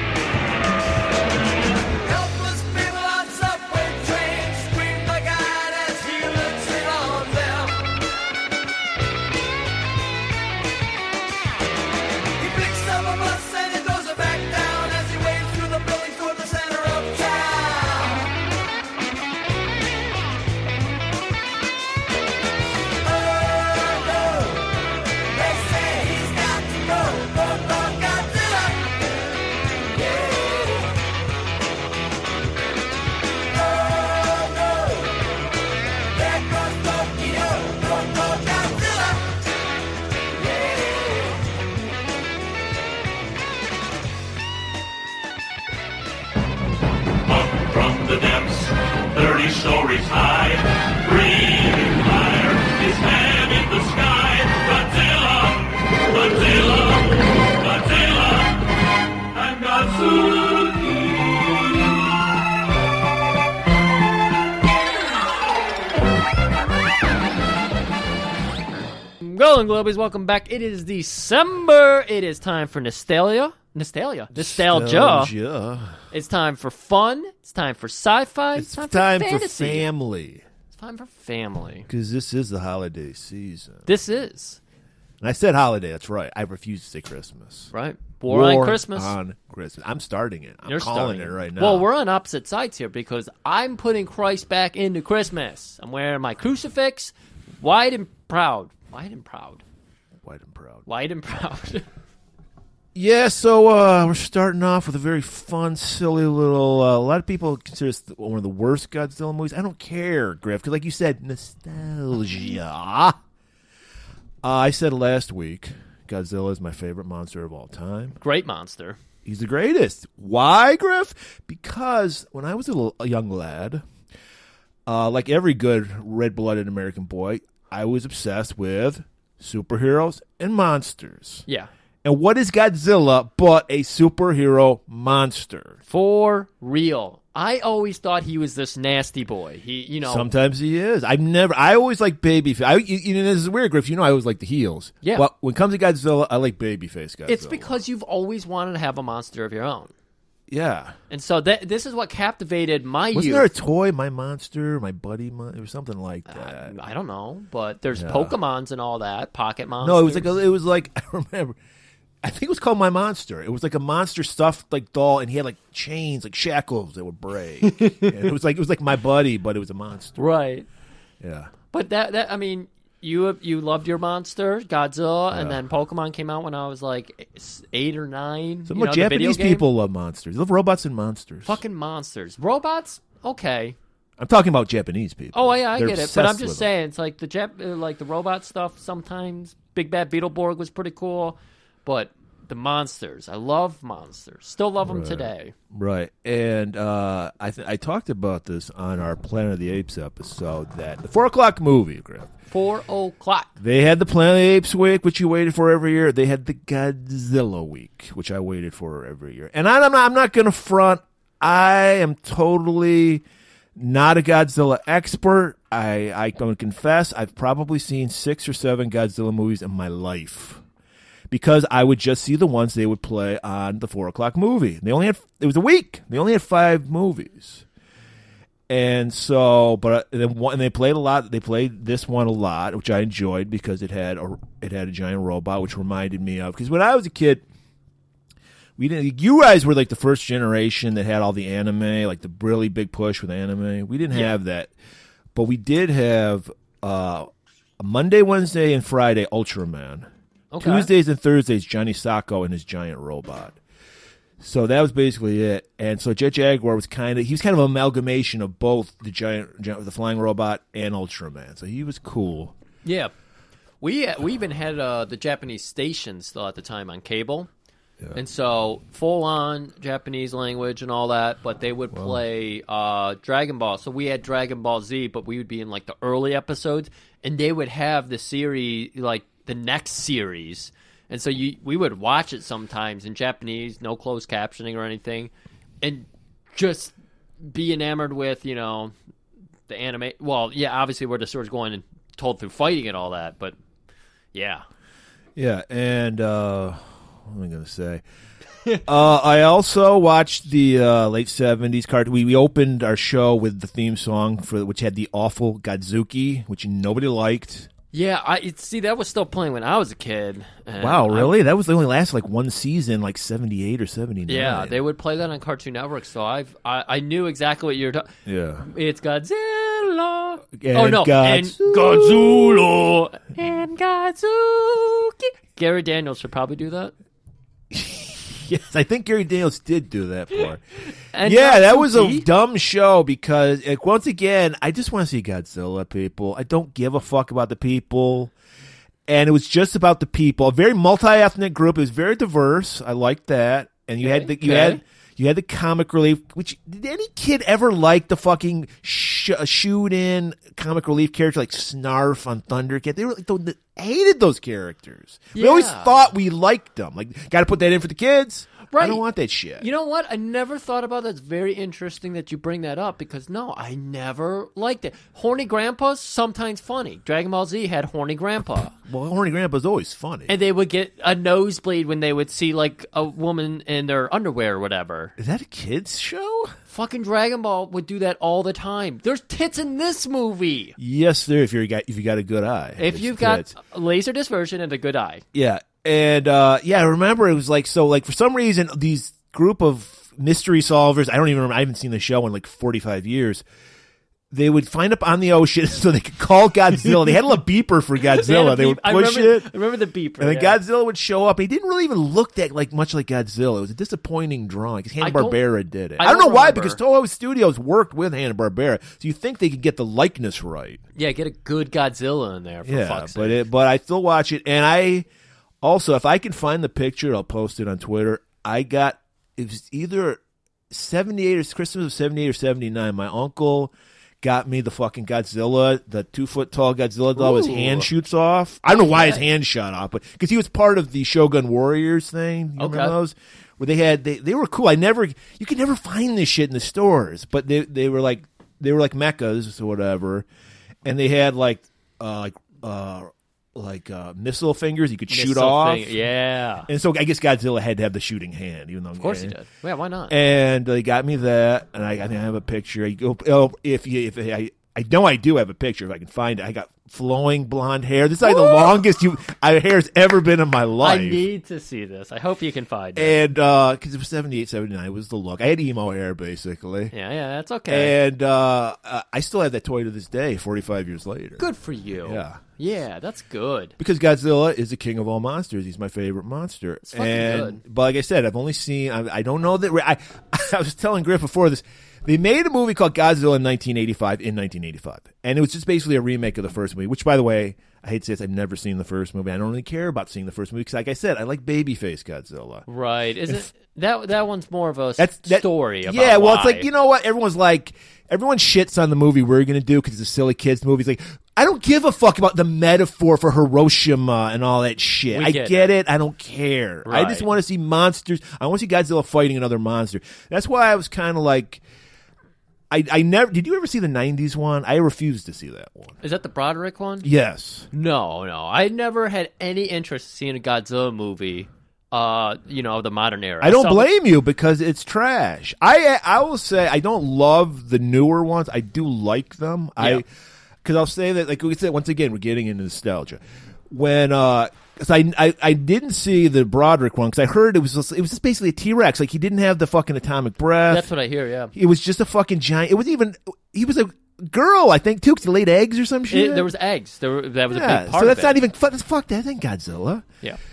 three stories high. Breathing fire, his hand in the sky. Godzilla, Godzilla, Godzilla, and Godzilla. Rolling Globies, welcome back. It is December. It is time for nostalgia. Nostalgia. Nostalgia. Nostalgia. It's time for fun. It's time for sci fi. It's time for fantasy. family It's time for family. because this is the holiday season. This is, And I said holiday. That's right. I refuse to say Christmas. right? War, on Christmas. on Christmas. I'm starting it. I'm You're calling starting. it right now. Well, we're on opposite sides here because I'm putting Christ back into Christmas. I'm wearing my crucifix, wide and proud. Wide and proud. white and proud. Wide and proud. Yeah, so uh, we're starting off with a very fun, silly little. Uh, a lot of people consider this one of the worst Godzilla movies. I don't care, Griff, 'cause like you said, nostalgia. Uh, I said last week, Godzilla is my favorite monster of all time. Great monster. He's the greatest. Why, Griff? Because when I was a, little, a young lad, uh, like every good red blooded American boy, I was obsessed with superheroes and monsters. Yeah. And what is Godzilla but a superhero monster? For real. I always thought he was this nasty boy. He, you know, Sometimes he is. I've never. I always like babyface. I, you, you know, this is weird, Griff. You know, I always like the heels. Yeah. But when it comes to Godzilla, I like babyface Godzilla. it's because you've always wanted to have a monster of your own. yeah. And so that this is what captivated my Wasn't youth. there a toy, my monster, my buddy, mon- or something like Uh, that? I don't know, but there's Pokemons and all that, Pocket Monsters. no, it was like a, it was like I remember. I think it was called My Monster. It was like a monster stuffed like doll, and he had like chains, like shackles that would break. and it was like it was like my buddy, but it was a monster. right. Yeah. But that that I mean, you you loved your monster Godzilla, and then Pokemon came out when I was like s- eight or nine. Some you know, the video Japanese game. people love monsters. They love robots and monsters. fucking monsters, robots. Okay. I'm talking about Japanese people. Oh, yeah, I They're get it. But I'm just obsessed with them. saying, it's like the Jap- uh, like the robot stuff. Sometimes Big Bad Beetleborg was pretty cool, but the monsters, I love monsters. Still love them today. Right. And uh, I th- I talked about this on our Planet of the Apes episode that the four o'clock movie, Griff. Four o'clock. They had the Planet of the Apes week, which you waited for every year. They had the Godzilla week, which I waited for every year. And I'm not, I'm not going to front. I am totally not a Godzilla expert. I I can confess I've probably seen six or seven Godzilla movies in my life because I would just see the ones they would play on the four o'clock movie. They only had it was a week. They only had five movies, and so but then one and they played a lot. They played this one a lot, which I enjoyed because it had a it had a giant robot, which reminded me of because when I was a kid. We didn't. You guys were like the first generation that had all the anime, like the really big push with anime. We didn't have that, but we did have uh, Monday, Wednesday, and Friday Ultraman. Okay. Tuesdays and Thursdays, Johnny Sacco and his giant robot. So that was basically it. And so Jet Jaguar was kind of he was kind of an amalgamation of both the giant, giant the flying robot and Ultraman. So he was cool. Yeah, we we even had uh, the Japanese station still at the time on cable, and so full on Japanese language and all that. But they would play uh, Dragon Ball, so we had Dragon Ball Z, but we would be in like the early episodes, and they would have the series like the next series, and so you we would watch it sometimes in Japanese, no closed captioning or anything, and just be enamored with you know the anime. Well, yeah, obviously where the story's going and told through fighting and all that, but yeah, Yeah, and uh, what am I going to say? uh, I also watched the uh, late seventies cartoon. We, we opened our show with the theme song for which had the awful Godzuki, which nobody liked. yeah. I it- see that was still playing when I was a kid. and Wow, I- really? that was the only last like one season, like seventy eight or seventy nine. yeah, they would play that on Cartoon Network, so I've I, I knew exactly what you're talking. yeah. It's Godzilla. And oh no, and Godzu- Godzilla and Godzuki. Gary Daniels should probably do that. Yes, I think Gary Daniels did do that part. And yeah, that was a Godzuki? dumb show because like, once again, I just want to see Godzilla people. I don't give a fuck about the people. And it was just about the people. A very multi ethnic group. It was very diverse. I liked that. and you had the you had you had the comic relief. Which did any kid ever like the fucking sh- shoot in comic relief character like Snarf on Thundercat? They were like the, the- hated those characters. We always Yeah. thought we liked them. Like, got to put that in for the kids. I Right. don't want that shit. You know what? I never thought about that. It's very interesting that you bring that up because no, I never liked it. Horny grandpas sometimes funny. Dragon Ball Z had horny grandpa, well, horny grandpa's always funny. and they would get a nosebleed when they would see like a woman in their underwear or whatever. Is that a kids show? Fucking Dragon Ball would do that all the time. There's tits in this movie. Yes, there. If you got if you got a good eye, If It's you've got kids. a laser disc version and a good eye, yeah, and uh, yeah, I remember it was like so. Like for some reason, these group of mystery solvers. I don't even. remember. I haven't seen the show in like forty five years. They would find up on the ocean so they could call Godzilla. they had a little beeper for Godzilla. had a They, would beep- I push remember, it. I remember the beeper. And then yeah. Godzilla would show up. He didn't really even look that like much like Godzilla. It was a disappointing drawing because Hanna Barbera did it. I I don't, know don't why remember. because Toho Studios worked with Hanna Barbera, so you think they could get the likeness right. yeah, get a good Godzilla in there. For Yeah, fuck's sake. but it, but I still watch it, and I also if I can find the picture, I'll post it on Twitter. I got it was either seventy eight or Christmas of seventy eight or seventy nine. My uncle got me the fucking Godzilla, the two foot tall Godzilla doll. His Ooh. hand shoots off. I don't know why his hand shot off, but because he was part of the Shogun Warriors thing. You remember Okay. those? Where they had they, they were cool. I never you could never find this shit in the stores, but they they were like they were like mechas or whatever, and they had like uh like uh like uh missile fingers you could shoot Missile off. thing- Yeah. And so I guess Godzilla had to have the shooting hand, even though Of course he did. Yeah, why not? and they got me that, and I, I think I have a picture. I go, oh, if you, if I, I know I do have a picture if I can find it. I got flowing blonde hair. This is like the longest you I, hair's ever been in my life. I need to see this. I hope you can find it. and because it was 78, 79 was the look. I had emo hair basically, yeah, yeah, that's okay. and uh, uh, I still have that toy to this day, 45 years later. good for you. Yeah. Yeah, that's good. Because Godzilla is the king of all monsters. He's my favorite monster. fucking and but like I said, I've only seen. I, I don't know that. I I was telling Griff before this. They made a movie called Godzilla in 1985. In 1985, and it was just basically a remake of the first movie. Which, by the way, I hate to say this, I've never seen the first movie. I don't really care about seeing the first movie because, like I said, I like babyface Godzilla. Right. Is it that that one's more of a s- That's that, story about Yeah, well, it's why. like you know what everyone's like. Everyone shits on the movie we're gonna do because it's a silly kids movie. It's like I don't give a fuck about the metaphor for Hiroshima and all that shit. We I get get it. I don't care. I just Right. want to see monsters. I want to see Godzilla fighting another monster. That's why I was kind of like. I, I never did you ever see the 90s one i refused to see that one Is that the Broderick one? yes No, no. I never had any interest in seeing a Godzilla movie. Uh, you know, of the modern era. I don't saw the- blame you because it's trash. I I will say I don't love the newer ones. I do like them. I Yeah. because I'll say that like we said once again we're getting into nostalgia. When uh, 'cause I, I I didn't see the Broderick one because I heard it was just, it was just basically a T Rex. Like he didn't have the fucking atomic breath. That's what I hear, yeah. it was just a fucking giant. It was even he was a girl I think too because he laid eggs or some shit. It- there was eggs. There were, that was a yeah. big part so that's eh, of it. not even fuck, fuck that. That ain't Godzilla. Yeah.